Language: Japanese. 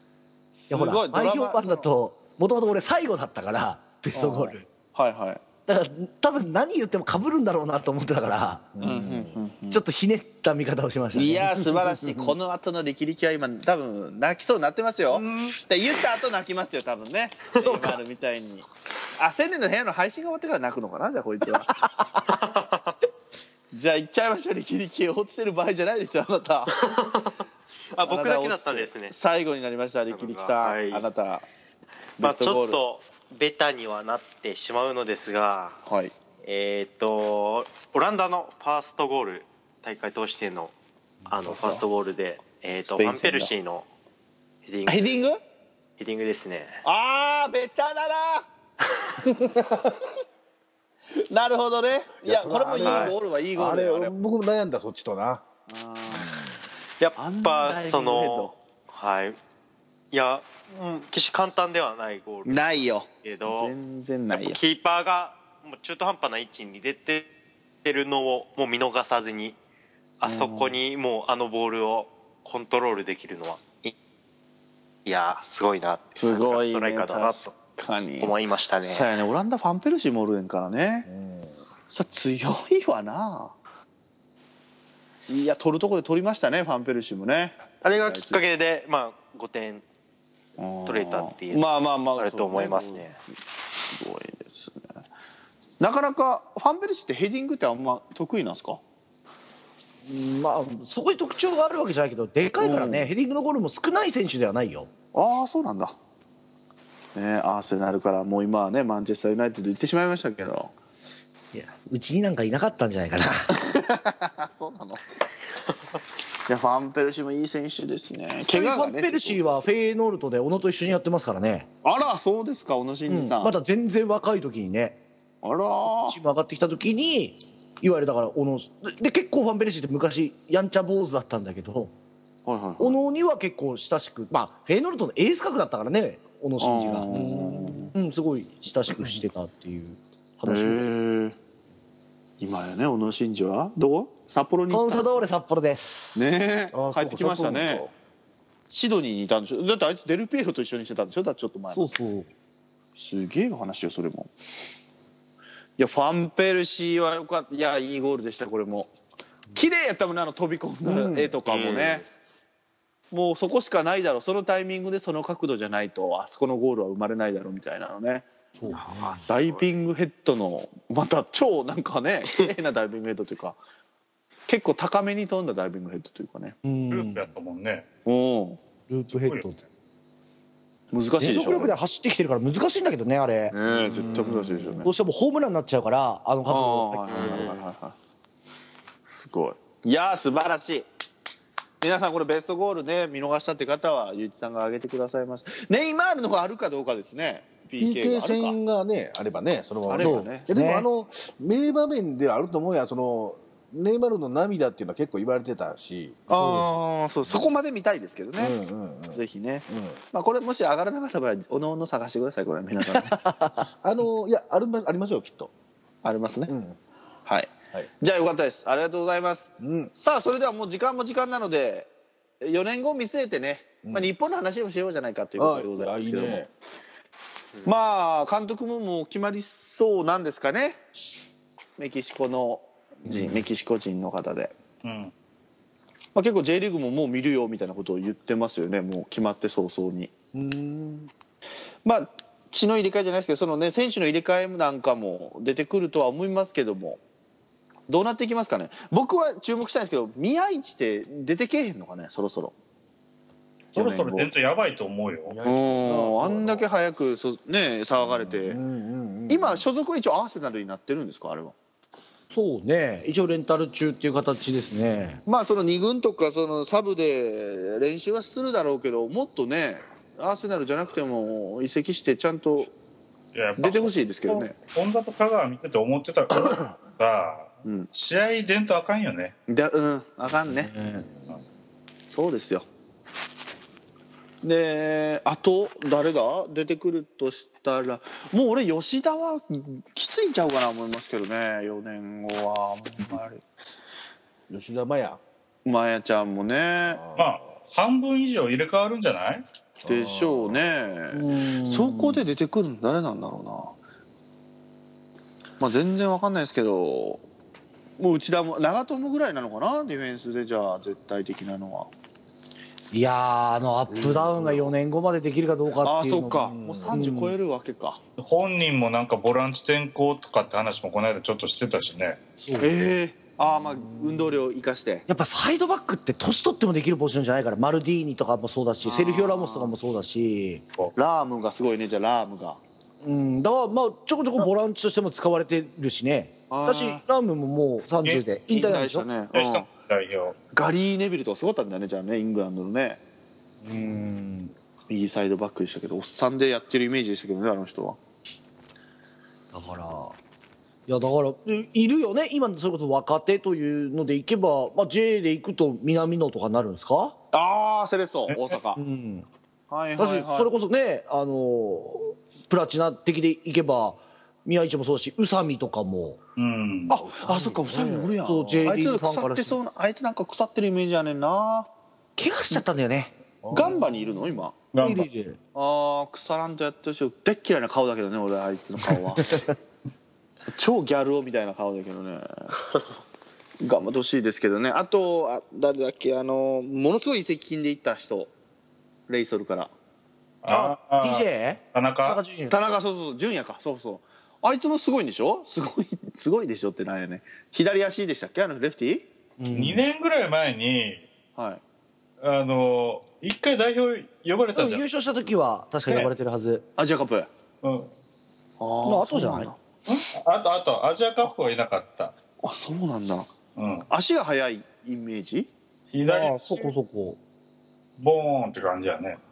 すいやほらごいド前ラ評マ判だともともと俺最後だったからベストゴールはいはいだから多分何言っても被るんだろうなと思ってたから、うんうんうんちょっとひねった見方をしました、ね、いやー素晴らしいこの後の力力は今多分泣きそうになってますよで言った後泣きますよ多分ねそうかるみたいにあ千年の部屋の配信が終わってから泣くのかなじゃあこいつは じゃあ行っちゃいましょう力力落ちてる場合じゃないですよあなたあ僕だけだったんですね最後になりました力力さん、はいあなたまベあスちトゴーょっル、とベタにはなってしまうのですがはいえっ、とオランダのファーストゴール大会通してのあのファーストゴールで、えー、とスペインフ戦だァンペルシーのヘディングヘディングヘディングですねああベタだ ななるほどねいやいやそれこれもいいゴあれールはいいゴーあルだれよあれ僕も悩んだそっちとなやあっんなぱダイビングそヘッドのはいいや、うん、決して簡単ではないゴールだないよけど全然ないよキーパーがもう中途半端な位置に出てるのをもう見逃さずにあそこにもうあのボールをコントロールできるのはいいやーすごいなってすごい、ね、さすがストライカーだなと確かに思いましたねそうやねオランダファンペルシーもおるねんからね、さ強いわないや取るとこで取りましたねファンペルシーもねあれがきっかけで、まあ、5点取取れたっていうまあまあまああると思いますねそうねすごいですねなかなかファンペルシーってヘディングってあんま得意なんですかまあそこに特徴があるわけじゃないけどでかいからね、ヘディングのゴールも少ない選手ではないよああそうなんだねアーセナルからもう今はねマンチェスターユナイテッド行ってしまいましたけどいやうちになんかいなかったんじゃないか なあそうなの いやファンペルシーもいい選手ですねフ怪我ァがンねペルシーはフェイノールトで小野と一緒にやってますからね、あらそうですか小野伸二さん、まだ全然若い時にねあらーチーム上がってきた時にいわゆるだから小野でで結構ファンペルシーって昔やんちゃ坊主だったんだけどはいはい小野には結構親しくまあフェイノールトのエース格だったからね小野伸二がうんすごい親しくしてたっていうはい話もへえ今やね小野伸二はどこ札幌にコ行っンたサドーレ札幌ですねえあそう帰っかてきましたねシドニーにいたんでしょだってあいつデルピエロと一緒にしてたんでしょだってちょっと前そうそうすげえ話よそれもいやファンペルシーはよかったいやいいゴールでしたこれも綺麗やったもんねあの飛び込んだ絵とかもね、もうそこしかないだろうそのタイミングでその角度じゃないとあそこのゴールは生まれないだろうみたいなのねダイビングヘッドのまた超なんかね 綺麗なダイビングヘッドというか結構高めに飛んだダイビングヘッドというかねうんループやったもんね。うんループヘッドって難しい全でし速ょ力で走ってきてるから難しいんだけどねあねれえ絶対難しいでしょうねどうしてもホームランになっちゃうからあの角度あーはい入ってはいはいはいはいすごいいやー素晴らしい皆さんこれベストゴールね見逃したって方はゆういちさんが挙げてくださいましたネイマールの方あるかどうかですね PK PK があるか戦がねあればねそのままあねればねいやでねもあの名場面ではあると思うやそのネイマールの涙っていうのは結構言われてたし、ああそうそこまで見たいですけどうんうんね、うんぜひね、うん、まあ、これもし上がらなかった場合おのおの探してくださいこれは皆さん、ね、あのいやあるまありますよきっと、 ありますね、うんはい、はいじゃあよかったですありがとうございますうん、さあそれではもう時間も時間なので4年後を見据えてね、まあ、日本の話をしようじゃないかということでございあますいいけども、ねまあ監督ももう決まりそうなんですかねメキシコの人、メキシコ人の方で、うん。まあ、結構 J リーグももう見るよみたいなことを言ってますよねもう決まって早々にまあ、血の入れ替えじゃないですけど、そのね、選手の入れ替えなんかも出てくるとは思いますけども、どうなっていきますかね、僕は注目したいんですけど、宮市って出てけえへんのかね、そろそろ。そろそろ伝統やばいと思うよいやうんあんだけ早くそ、ね、騒がれて、今、所属は一応合わせたになってるんですか、あれは。そうね一応レンタル中っていう形ですねまあその2軍とかそのサブで練習はするだろうけどもっとねアーセナルじゃなくても移籍してちゃんといややっぱ出てほしいですけどね、本田と香川見てて思ってたけどさあうん試合伝統あかんよねだうんあかんねそうですよであと誰が出てくるとしたらもう俺吉田はきついんちゃうかな思いますけどね4年後はあんまり吉田麻也まやちゃんもねまあ半分以上入れ替わるんじゃないでしょうねそこで出てくるの誰なんだろうな、まあ、全然わかんないですけどもう内田も長友ぐらいなのかなディフェンスでじゃあ絶対的なのはいやーあのアップダウンが4年後までできるかどうかあっあていうそのっかももう30超えるわけか、本人もなんかボランチ転向とかって話もこの間ちょっとしてたしねええああまあ運動量生かしてやっぱサイドバックって年取ってもできるポジションじゃないからマルディーニとかもそうだしセルヒオ・ラモスとかもそうだし、ラームがすごいねじゃあラームがうん、だからまあちょこちょこボランチとしても使われてるしねあーだしラムももう30で引退なんでしょ引退でししたかねも、代表うんガリー・ネビルとかすごかったんだよねじゃあねイングランドのねうん右サイドバックでしたけどおっさんでやってるイメージでしたけどねあの人はだからいやだからいいるよね今それこそ若手というのでいけば、まあ、J で行くと南野とかになるんですか、ああセレッソ大阪うん、はいだはしいはいそれこそねあのプラチナ的でいけば宮市もそうだし宇佐美とかもうんあ、あ、そっか、ウサミおるやん。そう J あいリーつグファン腐かっらてしてそうな、あいつなんか腐ってるイメージやねんな。怪我しちゃったんだよねガンバにいるの今。ガンバいるいるああ、腐らんとやってるし、でっ嫌いな顔だけどね、俺、あいつの顔 は。超ギャル男みたいな顔だけど ね。頑張ってほしいですけどね。あと、あ誰だっけ、あの、ものすごい移籍金で行った人。レイソルから。あ TJ? 田田中中純也田中、そうそう、純也か、そうそう。あいつもすごいんでしょすごい、すごいでしょってなんやね。左足でしたっけあの、レフティ2年ぐらい前にはい。あの一回代表呼ばれ多た分じゃん優勝した時は確か呼ばれてるはず、アジアカップ。うんあまあ後じゃないあとあとアジアカップはいなかったあそうなんだうん足が速いイメージ左ああそこそこ、ボーンって感じやね